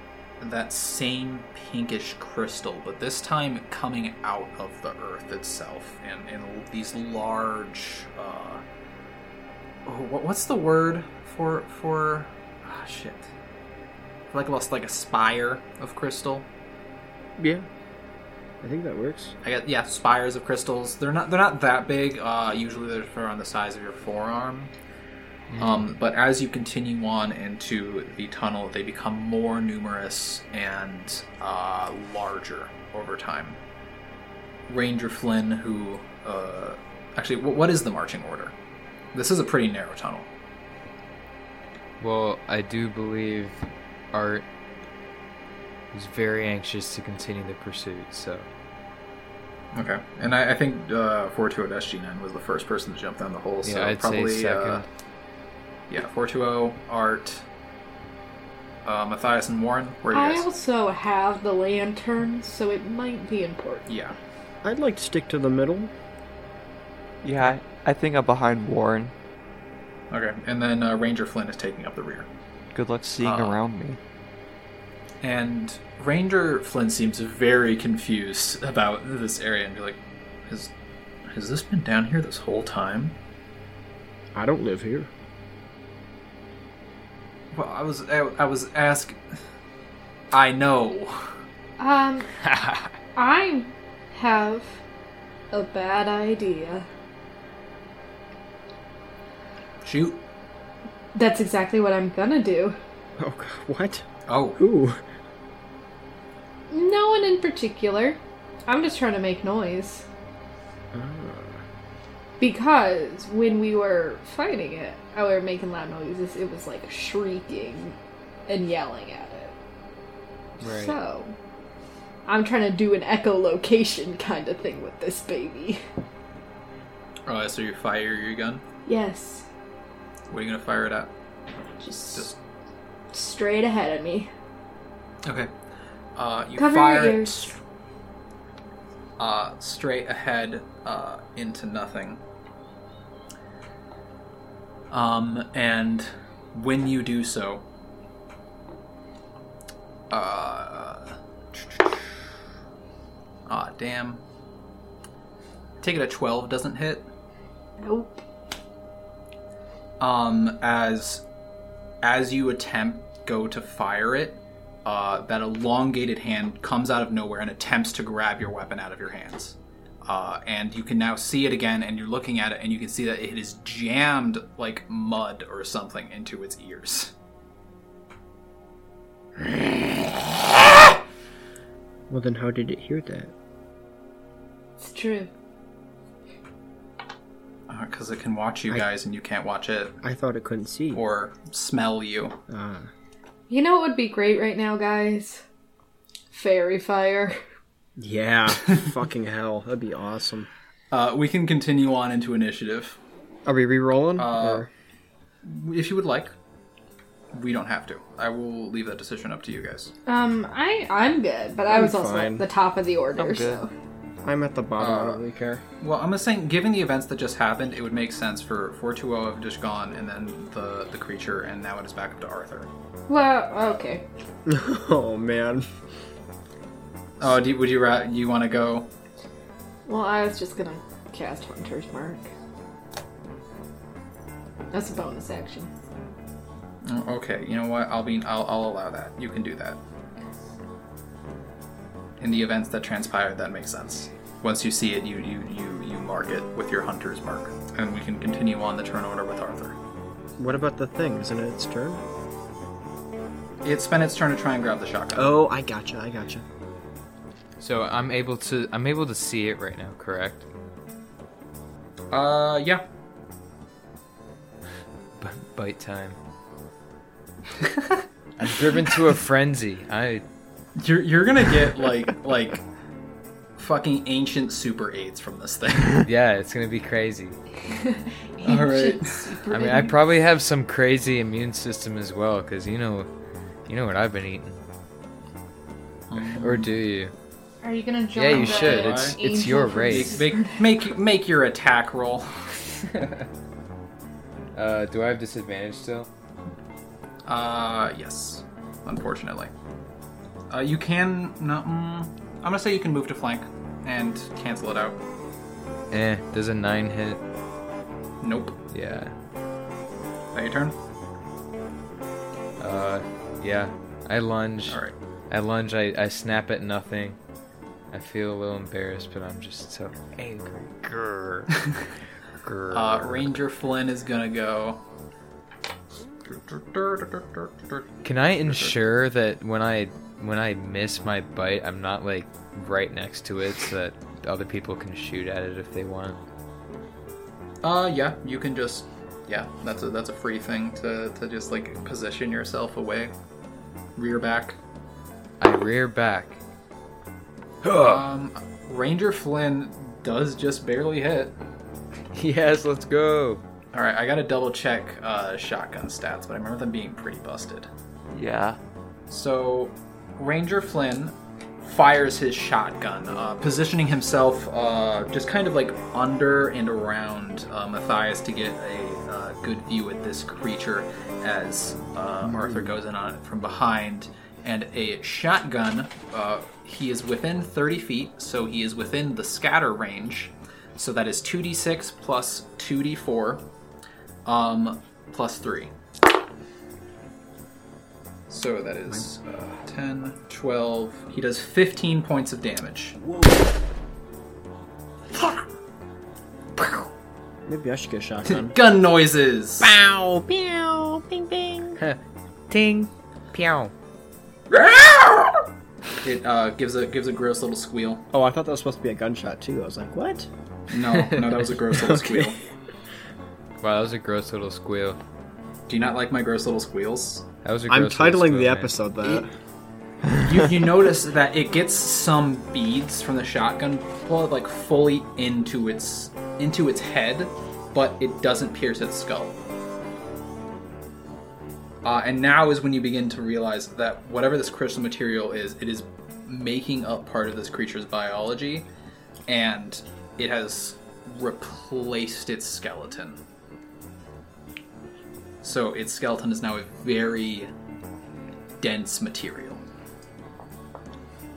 that same pinkish crystal, but this time coming out of the earth itself, and in these large. Uh, oh, what- what's the word for for? Ah, shit. Like almost like a spire of crystal. yeah. I think that works. I got yeah, spires of crystals. They're not they're not that big. Uh, usually they're around the size of your forearm. Um, but as you continue on into the tunnel, they become more numerous and uh, larger over time. Ranger Flynn, who uh, actually, wh- what is the marching order? This is a pretty narrow tunnel. Well, I do believe Art is very anxious to continue the pursuit, so Okay, and I, I think uh, 420 SG9 was the first person to jump down the hole. yeah, I'd probably say second. Uh, yeah, 420 Art, uh, Matthias and Warren. Where are you I guys? also have the lantern, so it might be important. Yeah. I'd like to stick to the middle. Yeah, I, I think I'm behind Warren. Okay, and then uh, Ranger Flynn is taking up the rear. Good luck seeing Uh, around me. And Ranger Flynn seems very confused about this area and be like, has, has this been down here this whole time? I don't live here. Well, I was I, I was asked. I know. Um, I have a bad idea. Shoot. That's exactly what I'm gonna do. Oh, God, what? Oh, Ooh. No one in particular. I'm just trying to make noise. Because when we were fighting it, I were making loud noises. It was like shrieking and yelling at it. Right. So, I'm trying to do an echolocation kind of thing with this baby. oh, so you fire your gun? Yes, What are you gonna fire it at? just, Just straight ahead of me. okay. Uh, you Cover fire your it ears. st- uh, straight ahead uh, into nothing. Um, and when you do so, uh, ah, damn. Take it at twelve doesn't hit. Nope. Um, as as you attempt go to fire it, uh, that elongated hand comes out of nowhere and attempts to grab your weapon out of your hands. Uh, and you can now see it again, and you're looking at it, and you can see that it is jammed like mud or something into its ears. Well, then how did it hear that? It's true. Because Uh, it can watch you guys, and you can't watch it, I thought it couldn't see. or smell you. Ah. You know what would be great right now, guys? Faerie fire. Yeah, fucking hell. That'd be awesome. Uh, we can continue on into initiative Are we re-rolling? Uh, or- if you would like. We don't have to. I will leave that decision up to you guys. Um, I I'm good, but I I'm was also fine. at the top of the order, I'm good. so I'm at the bottom. I uh, don't really care. Well, I'm just saying, given the events that just happened, it would make sense for 420 have just gone, and then the the creature, and now it is back up to Arthur. well, okay. oh man. Oh, do, would you ra- you want to go? Well, I was just gonna cast Hunter's Mark. That's a bonus action. Oh, Okay, you know what? I'll be I'll, I'll allow that. You can do that. In the events that transpired, that makes sense. Once you see it, you you you you mark it with your hunter's mark, and we can continue on the turn order with Arthur. What about the thing? Isn't it its turn? It's spent its turn to try and grab the shotgun. Oh, I gotcha. I gotcha. So I'm able to I'm able to see it right now, correct? Uh, yeah. B- bite time. I'm driven to a frenzy. I You're you're gonna get like like fucking ancient super aids from this thing. yeah, it's gonna be crazy. All right. I mean, I probably have some crazy immune system as well, cause you know, you know what I've been eating. Or do you? Are you gonna jump? Yeah, you the should. It's it's your angel race. Make make make your attack roll. Uh, do I have disadvantage still? Uh, yes. Unfortunately. Uh, you can. No, mm, I'm gonna say you can move to flank and cancel it out. Eh, does a nine hit? Nope. Yeah. That your turn. Uh, yeah. I lunge. All right. I lunge. I, I snap at nothing. I feel a little embarrassed, but I'm just so angry. Grr. Grr. Uh, Ranger Flynn is gonna go. Can I ensure that when I when I miss my bite, I'm not like right next to it, so that other people can shoot at it if they want? Uh, yeah, you can just. Yeah, that's a that's a free thing to to just like position yourself away, rear back. I rear back. Um, Ranger Flynn does just barely hit. Yes, let's go. All right, I gotta double check uh, shotgun stats, but I remember them being pretty busted. Yeah. So, Ranger Flynn fires his shotgun, uh, positioning himself uh, just kind of like under and around uh, Matthias to get a uh, good view at this creature as uh, Arthur goes in on it from behind. And a shotgun, uh, he is within 30 feet, so he is within the scatter range. So that is 2d6 plus 2d4, um, plus 3. So that is uh, 10, 12. He does 15 points of damage. Maybe I should get a shotgun. Gun noises! Bow, pew, bing, bing. Ting, pew. It uh, gives a gives a gross little squeal. Oh, I thought that was supposed to be a gunshot too. I was like, what? No, no, that was a gross little Okay. squeal. Wow, that was a gross little squeal. Do you not like my gross little squeals? That was a I'm gross little titling squeal, the man. episode that. You, you notice that it gets some beads from the shotgun bullet like fully into its into its head, but it doesn't pierce its skull. Uh, and now is when you begin to realize that whatever this crystal material is, it is making up part of this creature's biology, and it has replaced its skeleton. So its skeleton is now a very dense material.